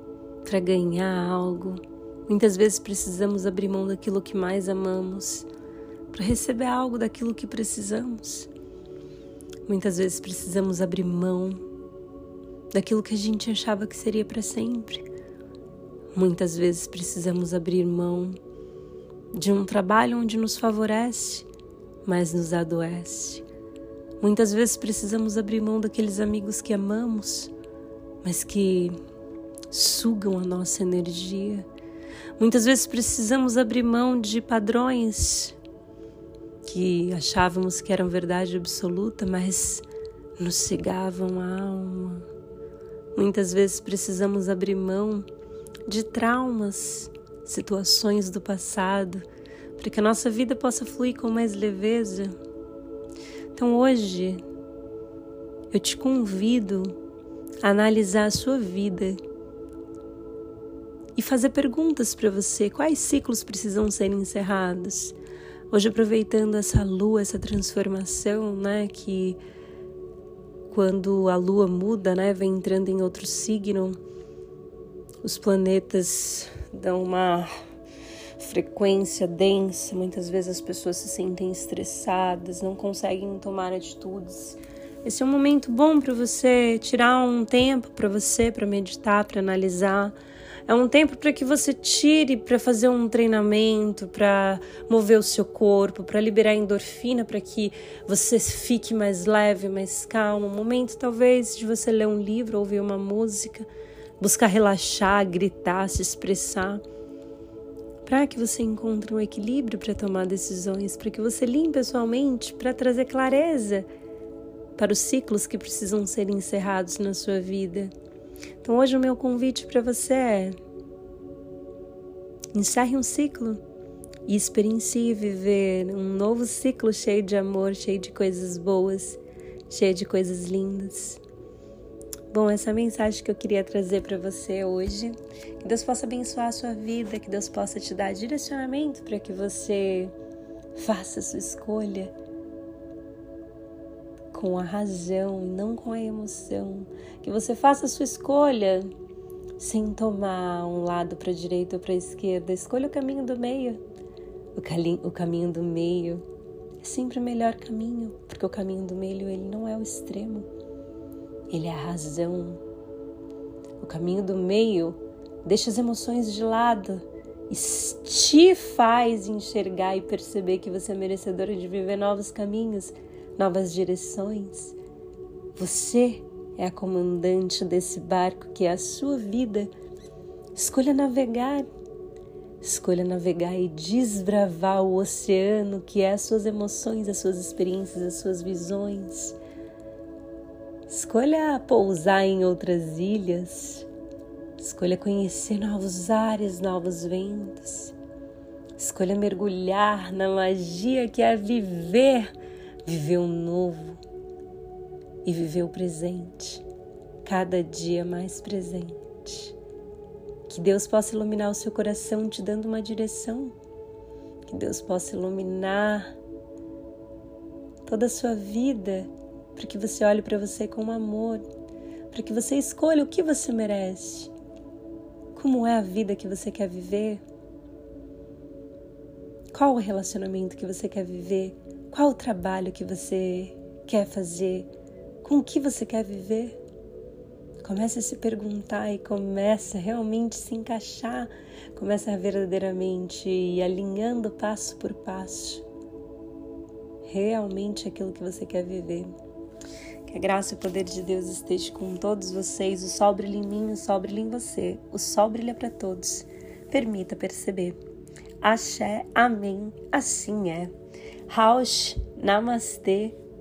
para ganhar algo Muitas vezes precisamos abrir mão daquilo que mais amamos para receber algo daquilo que precisamos. Muitas vezes precisamos abrir mão daquilo que a gente achava que seria para sempre. Muitas vezes precisamos abrir mão de um trabalho onde nos favorece, mas nos adoece. Muitas vezes precisamos abrir mão daqueles amigos que amamos, mas que sugam a nossa energia. Muitas vezes precisamos abrir mão de padrões que achávamos que eram verdade absoluta, mas nos cegavam a alma. Muitas vezes precisamos abrir mão de traumas, situações do passado, para que a nossa vida possa fluir com mais leveza. Então hoje eu te convido a analisar a sua vida e fazer perguntas para você: quais ciclos precisam ser encerrados? Hoje, aproveitando essa lua, essa transformação, né, que quando a lua muda, né, vem entrando em outro signo, os planetas dão uma frequência densa, muitas vezes as pessoas se sentem estressadas, não conseguem tomar atitudes. Esse é um momento bom para você tirar um tempo para você, para meditar, para analisar é um tempo para que você tire para fazer um treinamento, para mover o seu corpo, para liberar endorfina, para que você fique mais leve, mais calmo. Um momento talvez de você ler um livro, ouvir uma música, buscar relaxar, gritar, se expressar. Para que você encontre um equilíbrio para tomar decisões, para que você limpe a sua mente, para trazer clareza para os ciclos que precisam ser encerrados na sua vida. Então hoje o meu convite para você é: encerre um ciclo e experiencie viver um novo ciclo cheio de amor, cheio de coisas boas, cheio de coisas lindas. Bom, essa é a mensagem que eu queria trazer para você hoje. Que Deus possa abençoar a sua vida, que Deus possa te dar direcionamento para que você faça a sua escolha com a razão não com a emoção. Que você faça a sua escolha sem tomar um lado para a direita ou para a esquerda. Escolha o caminho do meio. O, o caminho do meio é sempre o melhor caminho, porque o caminho do meio ele não é o extremo. Ele é a razão. O caminho do meio deixa as emoções de lado e te faz enxergar e perceber que você é merecedora de viver novos caminhos novas direções. Você é a comandante desse barco que é a sua vida. Escolha navegar. Escolha navegar e desbravar o oceano que é as suas emoções, as suas experiências, as suas visões. Escolha pousar em outras ilhas. Escolha conhecer novos ares, novos ventos. Escolha mergulhar na magia que é viver viver o novo e viver o presente, cada dia mais presente. Que Deus possa iluminar o seu coração te dando uma direção, que Deus possa iluminar toda a sua vida, para que você olhe para você com amor, para que você escolha o que você merece, como é a vida que você quer viver, qual o relacionamento que você quer viver, qual o trabalho que você quer fazer? Com o que você quer viver? Comece a se perguntar e comece a realmente se encaixar, comece a verdadeiramente ir alinhando passo por passo realmente aquilo que você quer viver. Que a graça e o poder de Deus esteja com todos vocês. O sol brilha em mim, o sol brilha em você. O sol brilha para todos. Permita perceber. Axé, amém, assim é. Raush, Namastê,